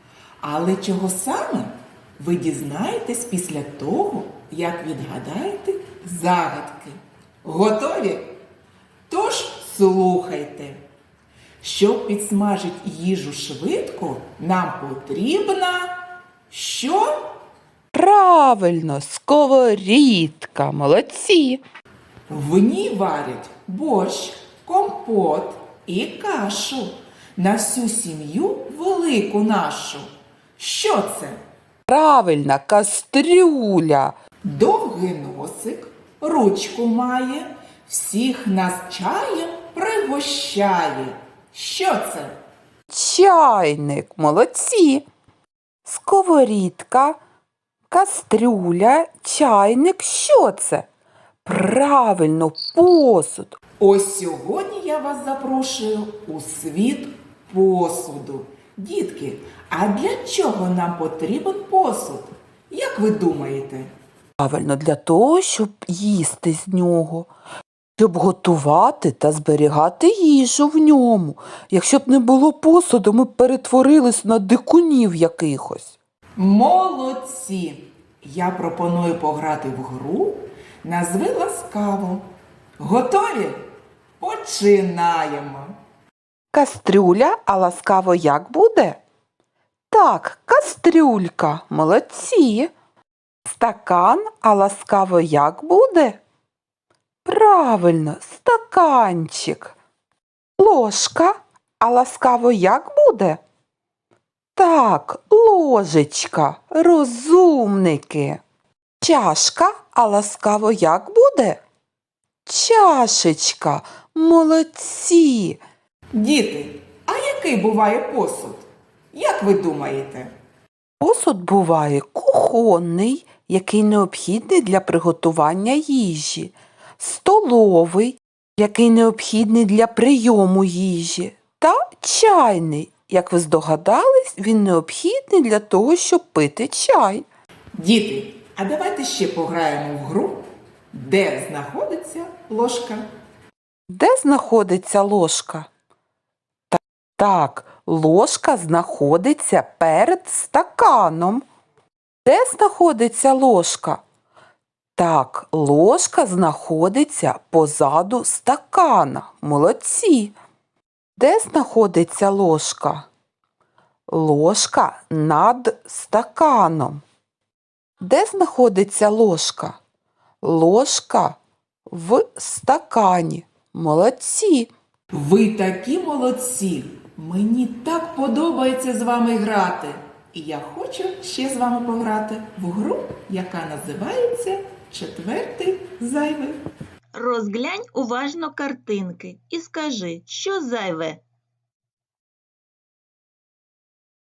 Але чого саме ви дізнаєтесь після того, як відгадаєте загадки. Готові? Тож слухайте. Щоб підсмажити їжу швидко, нам потрібна що? Правильно, сковорідка, молодці. В ній варять борщ, компот і кашу на всю сім'ю велику нашу. Що це? Правильна кастрюля. Довгий носик, ручку має, всіх нас чаєм пригощає. Що це? Чайник, молодці. Сковорідка, кастрюля, чайник. Що це? Правильно, посуд. Ось сьогодні я вас запрошую у світ посуду. Дітки, а для чого нам потрібен посуд? Як ви думаєте? Правильно, для того, щоб їсти з нього, щоб готувати та зберігати їжу в ньому. Якщо б не було посуду, ми б перетворились на дикунів якихось. Молодці! Я пропоную пограти в гру. Назви ласкаво. Готові? Починаємо. Кастрюля, а ласкаво як буде? Так, кастрюлька, молодці. Стакан, а ласкаво як буде? Правильно, стаканчик. Ложка, а ласкаво як буде? Так, ложечка, розумники. Чашка, а ласкаво як буде? Чашечка, молодці. Діти, а який буває посуд? Як ви думаєте? Посуд буває кухонний, який необхідний для приготування їжі, столовий, який необхідний для прийому їжі, та чайний. Як ви здогадались, він необхідний для того, щоб пити чай. Діти, а давайте ще пограємо в гру, де знаходиться ложка. Де знаходиться ложка? Так, ложка знаходиться перед стаканом. Де знаходиться ложка? Так, ложка знаходиться позаду стакана. Молодці. Де знаходиться ложка? Ложка над стаканом. Де знаходиться ложка? Ложка в стакані. Молодці. Ви такі молодці! Мені так подобається з вами грати. І я хочу ще з вами пограти в гру, яка називається Четвертий зайвий. Розглянь уважно картинки і скажи, що зайве.